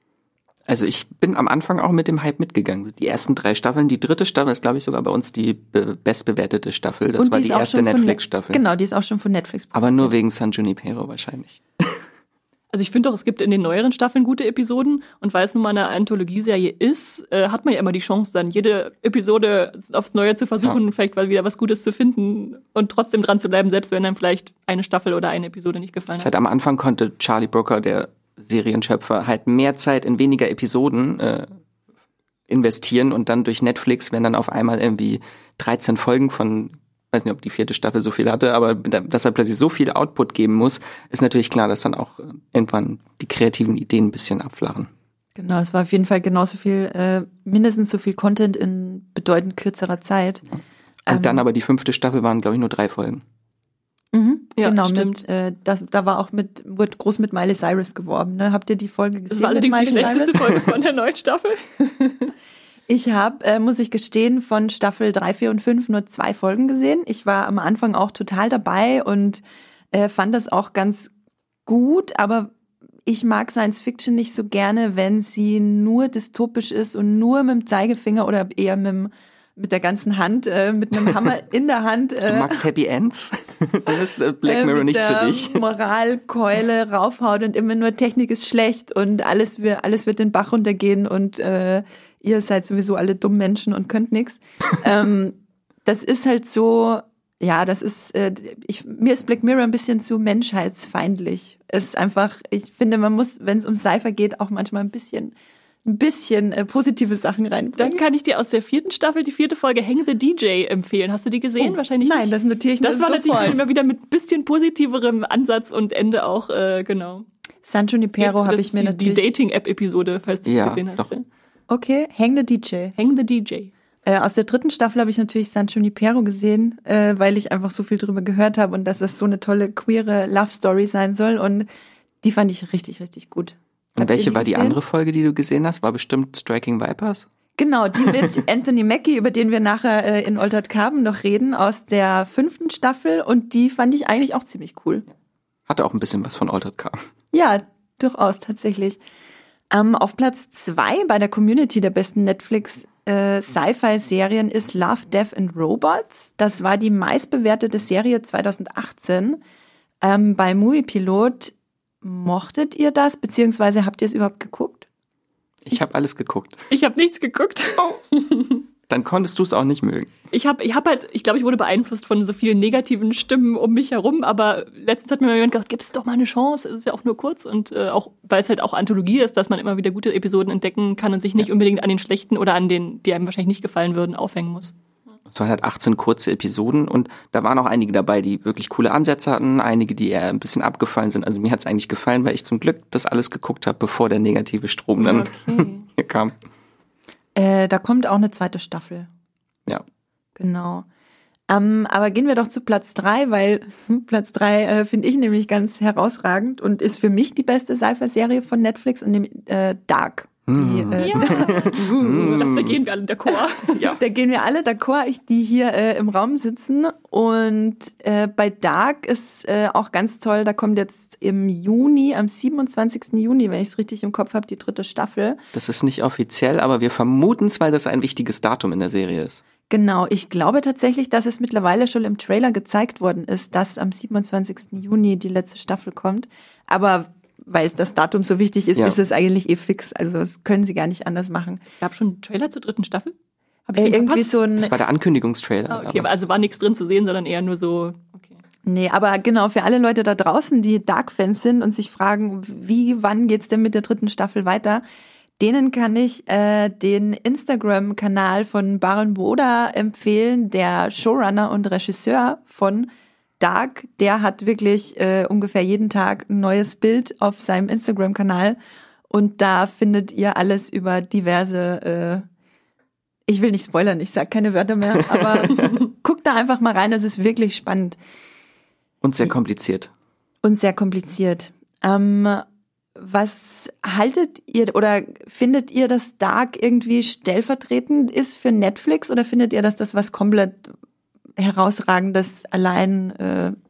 Also ich bin am Anfang auch mit dem Hype mitgegangen. Die ersten drei Staffeln, die dritte Staffel ist, glaube ich, sogar bei uns die be bestbewertete Staffel. Das Und war die die erste Netflix-Staffel. Genau, die ist auch schon von Netflix. Aber nur wegen San Junipero wahrscheinlich. Also ich finde doch, es gibt in den neueren Staffeln gute Episoden und weil es nun mal eine Anthologieserie ist, äh, hat man ja immer die Chance, dann jede Episode aufs Neue zu versuchen, Ja. vielleicht mal wieder was Gutes zu finden und trotzdem dran zu bleiben, selbst wenn einem vielleicht eine Staffel oder eine Episode nicht gefallen Das hat. halt am Anfang konnte Charlie Brooker, der Serienschöpfer, halt mehr Zeit in weniger Episoden äh, investieren und dann durch Netflix, wenn dann auf einmal irgendwie 13 Folgen von, weiß nicht, ob die vierte Staffel so viel hatte, aber dass er plötzlich so viel Output geben muss, ist natürlich klar, dass dann auch äh, irgendwann die kreativen Ideen ein bisschen abflachen. Genau, es war auf jeden Fall genauso viel, äh, mindestens so viel Content in bedeutend kürzerer Zeit. Und Ähm, dann aber die fünfte Staffel waren, glaube ich, nur drei Folgen. Mhm, Ja, genau, stimmt. mit, äh, das, da war auch mit, wurde groß mit Miley Cyrus geworben. Ne? Habt ihr die Folge gesehen? Das war allerdings mit die schlechteste Cyrus? Folge von der neuen Staffel. Ich habe, äh, muss ich gestehen, von Staffel 3, 4 und 5 nur zwei Folgen gesehen. Ich war am Anfang auch total dabei und äh, fand das auch ganz gut, aber ich mag Science Fiction nicht so gerne, wenn sie nur dystopisch ist und nur mit dem Zeigefinger oder eher mit, dem, mit der ganzen Hand, äh, mit einem Hammer in der Hand. Du Äh, magst Happy Ends? Dann ist äh, Black äh, Mirror nichts für dich. Moralkeule raufhaut und immer nur Technik ist schlecht und alles wird, alles wird den Bach runtergehen und äh, ihr seid sowieso alle dumm Menschen und könnt nix. ähm, das ist halt so, ja, das ist, äh, ich, mir ist Black Mirror ein bisschen zu menschheitsfeindlich. Es ist einfach, ich finde, man muss, wenn es um Cypher geht, auch manchmal ein bisschen, ein bisschen äh, positive Sachen Dann reinbringen. kann ich dir aus der vierten Staffel die vierte Folge Hang the DJ empfehlen. Hast du die gesehen? Oh, Wahrscheinlich Nein, nicht. das notiere ich mir Das war natürlich sofort. immer wieder mit bisschen positiverem Ansatz und Ende auch, äh, genau. San Junipero habe ich mir die, natürlich. Die Dating-App-Episode, falls du die Ja, gesehen hast. doch. Ja. okay, Hang the DJ. Hang the DJ. Äh, aus der dritten Staffel habe ich natürlich San Junipero gesehen, äh, weil ich einfach so viel drüber gehört habe und dass das so eine tolle queere Love Story sein soll und die fand ich richtig, richtig gut. Und welche war die gesehen? andere Folge, die du gesehen hast? War bestimmt Striking Vipers? Genau, die mit Anthony Mackie, über den wir nachher äh, in Altered Carbon noch reden, aus der fünften Staffel und die fand ich eigentlich auch ziemlich cool. Hatte auch ein bisschen was von Altered Carbon. Ja, durchaus, tatsächlich. Ähm, auf Platz zwei bei der Community der besten Netflix äh, Sci-Fi-Serien ist Love, Death and Robots. Das war die meistbewertete Serie 2018. Ähm, bei Movie Pilot mochtet ihr das, beziehungsweise habt ihr es überhaupt geguckt? Ich habe alles geguckt. Ich habe nichts geguckt. Dann konntest du es auch nicht mögen. Ich habe ich hab halt, ich glaube, ich wurde beeinflusst von so vielen negativen Stimmen um mich herum, aber letztens hat mir mal jemand gesagt, gib es doch mal eine Chance, es ist ja auch nur kurz und äh, auch, weil es halt auch Anthologie ist, dass man immer wieder gute Episoden entdecken kann und sich nicht unbedingt an den schlechten oder an den, die einem wahrscheinlich nicht gefallen würden, aufhängen muss. Es waren halt 18 kurze Episoden und da waren auch einige dabei, die wirklich coole Ansätze hatten, einige, die eher ein bisschen abgefallen sind. Also mir hat es eigentlich gefallen, weil ich zum Glück das alles geguckt habe, bevor der negative Strom dann Okay. hier kam. Äh, da kommt auch eine zweite Staffel. Ja. Genau. Ähm, aber gehen wir doch zu Platz drei, weil Platz drei äh, finde ich nämlich ganz herausragend und ist für mich die beste Sci-Fi-Serie von Netflix und dem äh, Dark. Die, äh, Ja. Ich glaub, da gehen wir alle d'accord. Ja. Da gehen wir alle d'accord, ich, die hier äh, im Raum sitzen. Und äh, bei Dark ist äh, auch ganz toll, da kommt jetzt im Juni, am 27. Juni, wenn ich es richtig im Kopf habe, die dritte Staffel. Das ist nicht offiziell, aber wir vermuten es, weil das ein wichtiges Datum in der Serie ist. Genau, ich glaube tatsächlich, dass es mittlerweile schon im Trailer gezeigt worden ist, dass am 27. Juni die letzte Staffel kommt. Aber weil das Datum so wichtig ist, Ja. ist es eigentlich eh fix. Also das können sie gar nicht anders machen. Es gab schon einen Trailer zur dritten Staffel? Hab Äh, den irgendwie verpasst? so ein, Das war der Ankündigungstrailer. Ah, okay, aber- also war nichts drin zu sehen, sondern eher nur so, okay. nee, aber genau, für alle Leute da draußen, die Dark-Fans sind und sich fragen, wie, wann geht's denn mit der dritten Staffel weiter? Denen kann ich äh, den Instagram-Kanal von Baron Boda empfehlen, der Showrunner und Regisseur von Dark. Der hat wirklich äh, ungefähr jeden Tag ein neues Bild auf seinem Instagram-Kanal und da findet ihr alles über diverse. Äh, ich will nicht spoilern, ich sag keine Wörter mehr, aber guckt da einfach mal rein, es ist wirklich spannend Und sehr kompliziert. und sehr kompliziert. Ähm, was haltet ihr oder findet ihr, dass Dark irgendwie stellvertretend ist für Netflix oder findet ihr, dass das was komplett herausragendes allein äh,